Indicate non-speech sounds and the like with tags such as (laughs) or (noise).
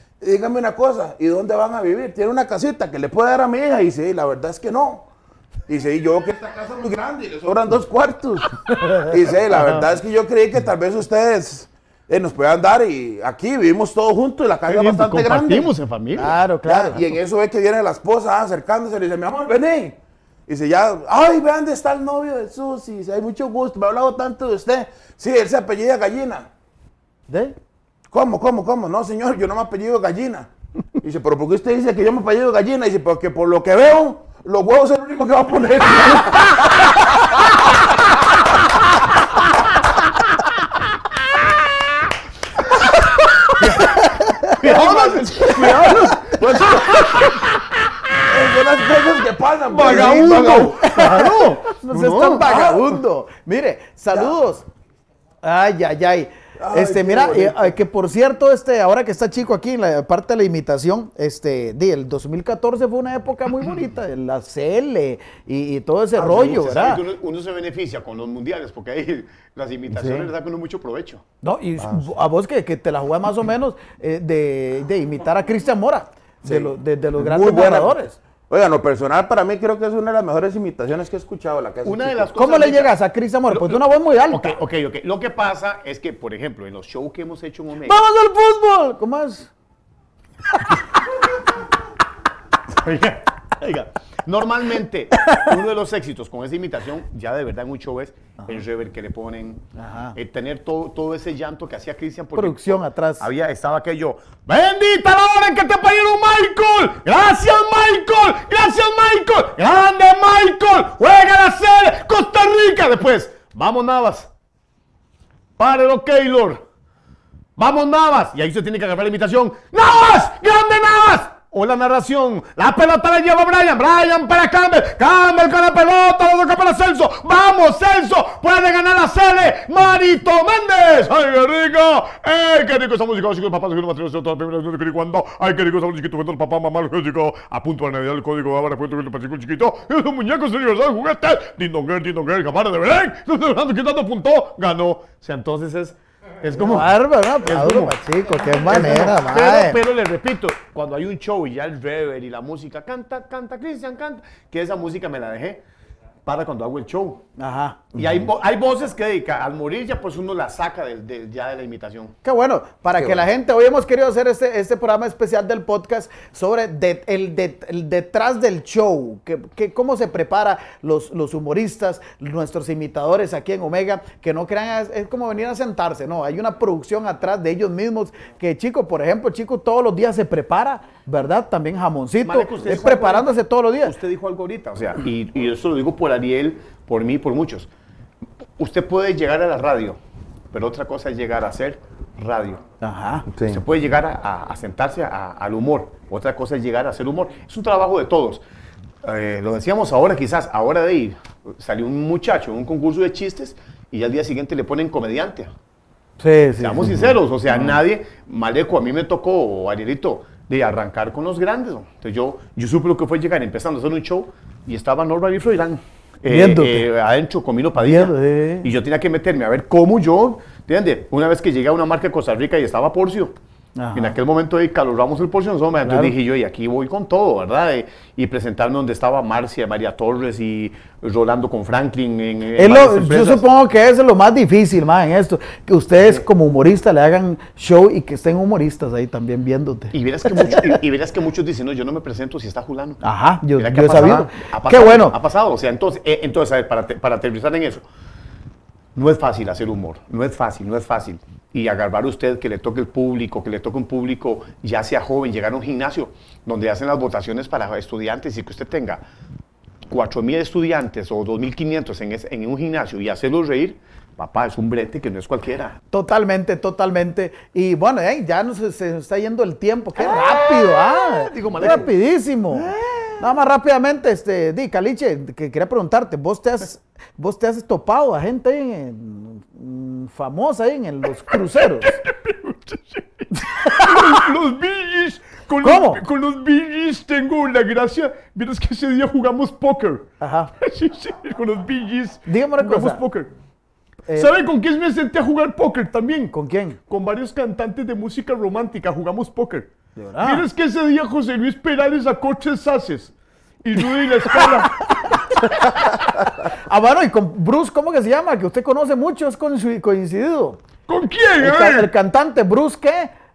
Y dígame una cosa, ¿y dónde van a vivir? ¿Tiene una casita que le puede dar a mi hija? Y dice, "Y la verdad es que no. Y dice, "Y yo que esta casa es muy grande y le sobran dos cuartos. Y dice, la verdad es que yo creí que tal vez ustedes eh, nos puedan dar y aquí vivimos todos juntos y la casa es bastante grande. Compartimos en familia. Claro, claro. Ya, y en eso ve que viene la esposa acercándose, le dice, mi amor, vení. Y dice, ya, ay, vean dónde está el novio de Susi, dice, hay mucho gusto, me ha hablado tanto de usted. Sí, él se apellida Gallina. ¿De? ¿Cómo, cómo, cómo? No, señor, yo no me apellido Gallina. Dice, pero ¿por qué usted dice que yo me apellido Gallina? Dice, porque por lo que veo, los huevos es lo único que va a poner. (laughs) Son pues. ¡Vagabundo! (laughs) ¡Claro! No seas tan vagabundo. Mire, saludos. Ay, ay, ay. Ay, Este, mira, eh, que por cierto, este, ahora que está chico aquí en la parte de la imitación, este, di, el 2014 fue una época muy bonita, (laughs) la CL y, y todo ese rollo, Usted sabe ¿verdad? uno, uno se beneficia con los mundiales porque ahí (laughs) las imitaciones Sí. le sacan uno mucho provecho. No, y a vos que, que te la jugás más o menos eh, de, de imitar a Cristian Mora, de, los- de- de los grandes buena. Oigan, lo personal para mí creo que es una de las mejores imitaciones que he escuchado. La que Una de las cosas ¿Cómo le llegas a Cristian Mora? Lo- Pues de lo- una voz muy alta. Ok, ok, ok. Lo que pasa es que, por ejemplo, en los shows que hemos hecho en Omega. ¡Vamos al fútbol! ¿Cómo es? (laughs) Oiga, normalmente uno de los éxitos con esa imitación, ya de verdad en un show es el rever que le ponen, Ajá. eh, tener todo, todo ese llanto que hacía Cristian. Producción atrás. Había, estaba aquello, bendita la hora en que te pidieron Michael, gracias Michael, gracias Michael, grande Michael, juega la serie, Costa Rica. Después, vamos Navas, párelo Keylor, Vamos Navas. Y ahí usted tiene que agarrar la imitación. ¡Navas! ¡Grande Navas! O la narración. La pelota la lleva Brian. Brian para Campbell. Campbell con la pelota. Lo toca para Celso. ¡Vamos, Celso! Puede ganar la sede. Marito Méndez. ¡Ay, qué rico! ¡Ay, qué rico esa música! Así que papá, segundo matrimonio, toda la primera vez que cuando. ¡Ay, qué rico esa música! El papá, mamá, el chico. A punto de Navidad el código. Ahora puedo que el chiquito. Es un muñeco, señor. ¿sabes? Juguete. Dindonger, Dindonger. Capara de Belén. (laughs) Quitando punto. Ganó. O sea, entonces es. Es como. Bárbaro, un como- chico, qué manera, pero, mae. pero le repito, cuando hay un show y ya el rever y la música canta, canta, Cristian, canta, que esa música me la dejé para cuando hago el show. Ajá. Y hay, vo- hay voces que dedica, al morir ya pues uno la saca del- del- ya de la imitación. Qué bueno, para Qué que la bueno. gente, hoy hemos querido hacer este, este programa especial del podcast sobre de- el, de- el detrás del show, que, que cómo se prepara los, los humoristas, nuestros imitadores aquí en Omega, que no crean, es, es como venir a sentarse, no, hay una producción atrás de ellos mismos, que Chico, por ejemplo, Chico todos los días se prepara, ¿verdad? También jamoncito, es algo preparándose todos los días. Usted dijo algo ahorita, o sea, y, y eso lo digo por Ariel, por mí, por muchos. Usted puede llegar a la radio, pero otra cosa es llegar a hacer radio. Ajá. Sí. Se puede llegar a, a- a sentarse a- al humor. Otra cosa es llegar a hacer humor. Es un trabajo de todos. Eh, lo decíamos ahora, quizás, ahora de ir. Salió un muchacho en un concurso de chistes y al día siguiente le ponen comediante. Sí, sí. Seamos sí. sinceros, o sea, nadie, Maleco, a mí me tocó, o Arielito, de arrancar con los grandes. ¿no? Entonces yo, yo supe lo que fue llegar empezando a hacer un show y estaba Norma y Froilán. eh, Viéndote. eh, adentro con Mino Padilla. Viendo, eh. Y yo tenía que meterme a ver cómo yo, ¿entiendes? Una vez que llegué a una marca de Costa Rica y estaba Porcio. Ajá. En aquel momento ahí caloramos el Porcio, entonces Claro. dije yo, y aquí voy con todo, ¿verdad? Eh, y presentarme donde estaba Marcia, María Torres y Rolando con Franklin. En, en lo- yo supongo que es lo más difícil, más en esto, que ustedes como humoristas le hagan show y que estén humoristas ahí también viéndote. Y verás, que mucho- y, y verás que muchos dicen, no, yo no me presento si está Julano. Ajá, yo, yo he pasado, sabido. ha Qué pasado, bueno. Ha pasado, o sea, entonces, eh, entonces a ver, para, te- para aterrizar en eso, no es fácil hacer humor, no es fácil, no es fácil. Y agarrar usted que le toque el público, que le toque un público ya sea joven, llegar a un gimnasio donde hacen las votaciones para estudiantes y que usted tenga 4.000 estudiantes o 2.500 en, ese- en un gimnasio y hacerlos reír, papá, es un brete que no es cualquiera. Totalmente, totalmente. Y bueno, ya nos, se nos está yendo el tiempo. Qué rápido, ah. digo, Qué Maleco. rapidísimo. Nada más rápidamente, este, di, Caliche, que quería preguntarte, ¿vos te has, vos te has topado a gente ahí en- en- famosa ahí en los cruceros? (laughs) los con ¿Cómo? Los, con los Billys tengo la gracia. Vieras que ese día jugamos póker. Ajá. (laughs) Sí, sí, con los Billys. Dígame una jugamos cosa. póker. Eh, ¿Saben con quién me senté a jugar póker también? ¿Con quién? Con varios cantantes de música romántica jugamos póker. ¿De verdad? Vieras que ese día José Luis Perales sacó tres haces. Y Rudy La Escala. (laughs) Ah, bueno, y con Bruce, ¿cómo que se llama? Que usted conoce mucho, es coinci- coincidido. ¿Con quién? El, eh? el cantante Bruce, ¿qué?